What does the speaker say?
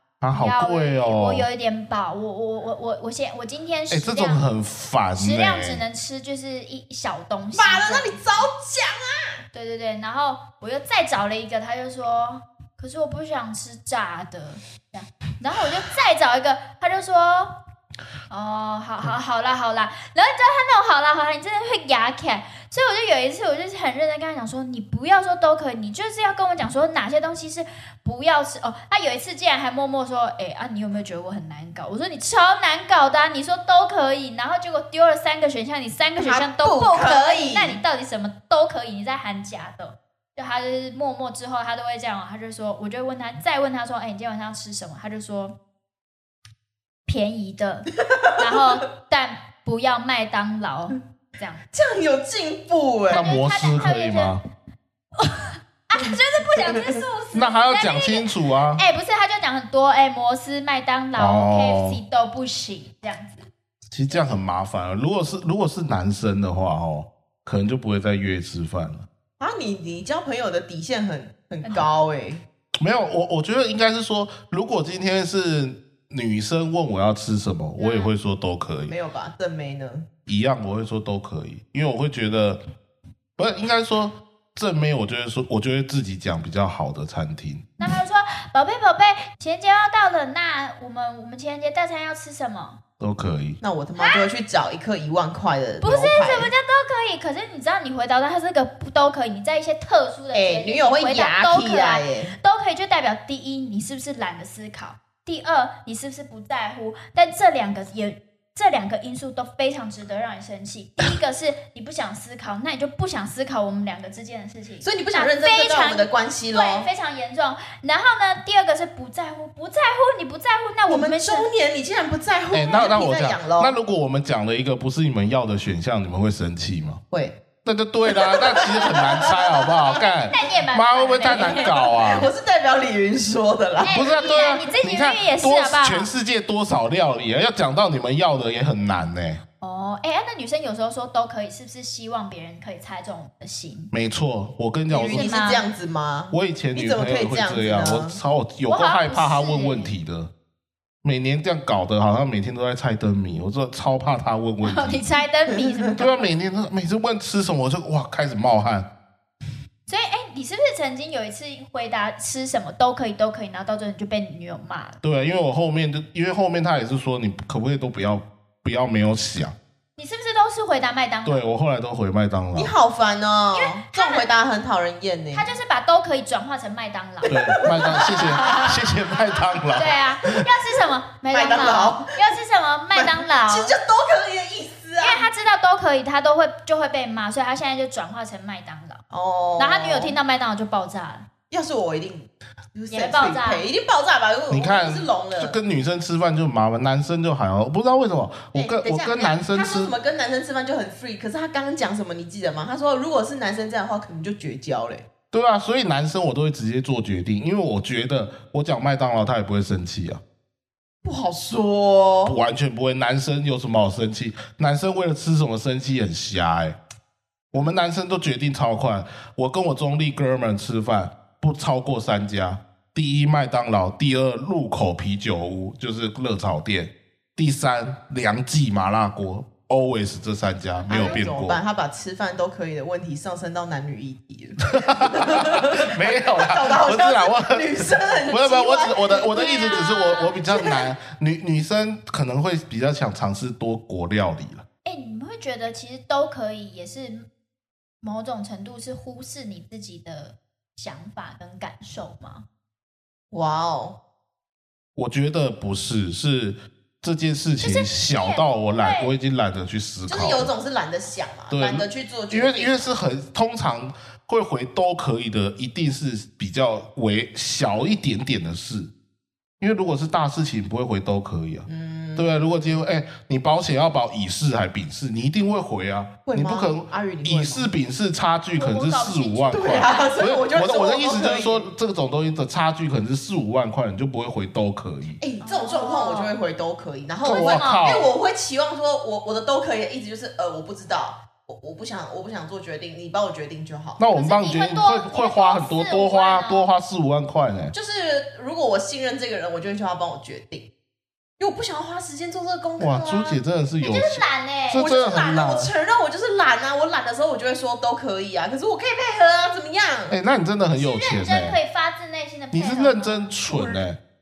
不要好贵哦。我有一点饱，我我我我我先我今天哎、食这种量、很烦、欸。食量只能吃就是一一小东西。妈的，那你早讲啊！对对对，然后我又再找了一个，他就说，可是我不想吃炸的，这样，然后我就再找一个，他就说，哦，好好好啦好啦，然后你知道他那种好啦好啦，你真的会牙起来，所以我就有一次，我就是很认真跟他讲说，你不要说都可以，你就是要跟我讲说哪些东西是不要吃哦。他有一次竟然还默默说，哎啊，你有没有觉得我很难搞？我说你超难搞的啊、你说都可以，然后结果丢了三个选项，你三个选项都他不可可以那你到底什么都可以？你在喊假的。就他就是默默之后，他都会这样哦，他就说，我就会问他，再问他说，哎、你今天晚上要吃什么？他就说便宜的， 然后但不要麦当劳这样。这样有进步哎、那摩斯他可就觉以吗得？啊，就是不想吃素食。那还要讲清楚啊。 哎、不是，他就讲很多，哎、摩斯、麦当劳、哦 KFC 都不行，这样子。其实这样很麻烦啊。如果是如果是男生的话哦，可能就不会再约吃饭了。啊，你你交朋友的底线很很高哎、没有，我我觉得应该是说，如果今天是女生问我要吃什么，嗯我也会说都可以没，有吧？正妹呢？一样我会说都可以，因为我会觉得，不是应该说正妹，我就会说，我就会自己讲比较好的餐厅。那他就说，宝贝宝贝，情人节要到了，那我们我们情人节大餐要吃什么？都可以，那我他妈就会去找一颗一万块的不是牛排什么叫都可以？可是你知道，你回答到他这个不都可以，你在一些特殊的节哎、点女友会你回答牙啊欸都起可来以，耶、都可以，就代表第一，你是不是懒得思考；第二，你是不是不在乎。但这两个也这两个因素都非常值得让你生气。第一个是你不想思考，那你就不想思考我们两个之间的事情，所以你不想认真对待我们的关系喽？对，非常严重。然后呢，第二个是不在乎，不在乎，你不在乎，那我我们们是中年你竟然不在乎，哎、那那就我屁在讲养，喽那如果我们讲了一个不是你们要的选项，你们会生气吗？会，那就对啦， 那其实很难猜，好不好？干，那你也蛮妈会不会太难搞 啊？我是代表李云说的啦。哎不是啊，你对啊，你自己你看去也是多好不好全世界多少料理啊，要讲到你们要的也很难呢、哦，哎、那女生有时候说都可以，是不是希望别人可以猜中我们的心？ 没错，我跟你讲，李我云，你是是吗这样子吗？我以前女你怎朋友么可以会这样这子样啊呢，我超有我够好像害怕她不是问问欸题的。每年这样搞得，好像每天都在猜灯谜，我真的超怕她问问哦 你题。猜灯谜什么？对啊，每年都每次问吃什么，我就哇开始冒汗。所以，哎、你是不是曾经有一次回答吃什么都可以，都可以，然后到最后你就被你女友骂了？对啊，因为我后面就因为后面她也是说，你可不可以都不要不要没有想。你是不是都是回答麦当劳？对我后来都回麦当劳你，好烦哦因为，这他种回答很讨人厌呢。他就是把都可以转化成麦当劳。对麦当， 谢谢谢谢麦当劳对。啊，要吃什么麦当麦当劳劳？要吃什么麦当劳？其实就都可以的意思 因为啊。他知道都可以，他都会就会被骂，所以他现在就转化成麦当劳。哦然后他女友听，到麦当劳就爆炸了。要是我一定也会爆炸一定爆炸吧？因为我你看我是聋就了。跟女生吃饭就麻烦，男生就还好，我不知道为什么我哎跟等一我下跟男生他说吃什么跟男生吃饭就很 free，可是他刚刚讲什么你记得吗？他说如果是男生这样的话，可能就绝交嘞。对啊，所以男生我都会直接做决定，因为我觉得我讲麦当劳他也不会生气啊，不好说哦，完全不会。男生有什么好生气？男生为了吃什么生气很瞎哎、我们男生都决定超快，我跟我中立哥们吃饭不超过三家，第一麦当劳，第二路口啤酒屋就是热炒店，第三梁记麻辣锅，always 这三家没有啊那变怎么过。办？他把吃饭都可以的问题上升到男女一体 了，没 搞有得啦，好我只然像我是女生很 不是不是，我只我的我的对啊意思只是我我比较啊难，女女生可能会比较想尝试多国料理了。哎、你们会觉得其实都可以，也是某种程度是忽视你自己的想法跟感受吗？哇哦，我觉得不是，是这件事就是情小到我懒，对我已经懒得去思就考是了。有种是懒得想嘛，对懒得去做决因定，为因为是很通常会回都可以的，一定是比较为小一点点的事。因为如果是大事情，不会回都可以啊，嗯，对不对？如果今天哎、你保险要保乙式还丙式，你一定会回啊，会你吗不可能阿宇你会吗乙式丙式差距可能是我搞不四清楚五万块，对啊，所不以是我我就的我的意思就都可是以说，这种东西的差距可能是四五万块，你就不会回都可以。哎、这种状况我就会回都可以，然后我这会，我靠因为我会期望说我，我的都可以的意思就是，呃，我不知道，我我不想，我不想做决定，你帮我决定就好。那我们帮哦可是决你定会会多会花很多，你会多多四五花万啊多花四五万块呢、就是如果我信任这个人，我就会叫他帮我决定，因为我不想要花时间做这个功课、啊。哇，朱姐真的是你有就是懒哎、这我就是真的懒很懒啊，我承认我就是懒啊，我懒的时候我就会说都可以啊，可是我可以配合啊，怎么样？哎、那你真的很有是钱认哎、真可以发自内心的配你合吗。是认真蠢哎、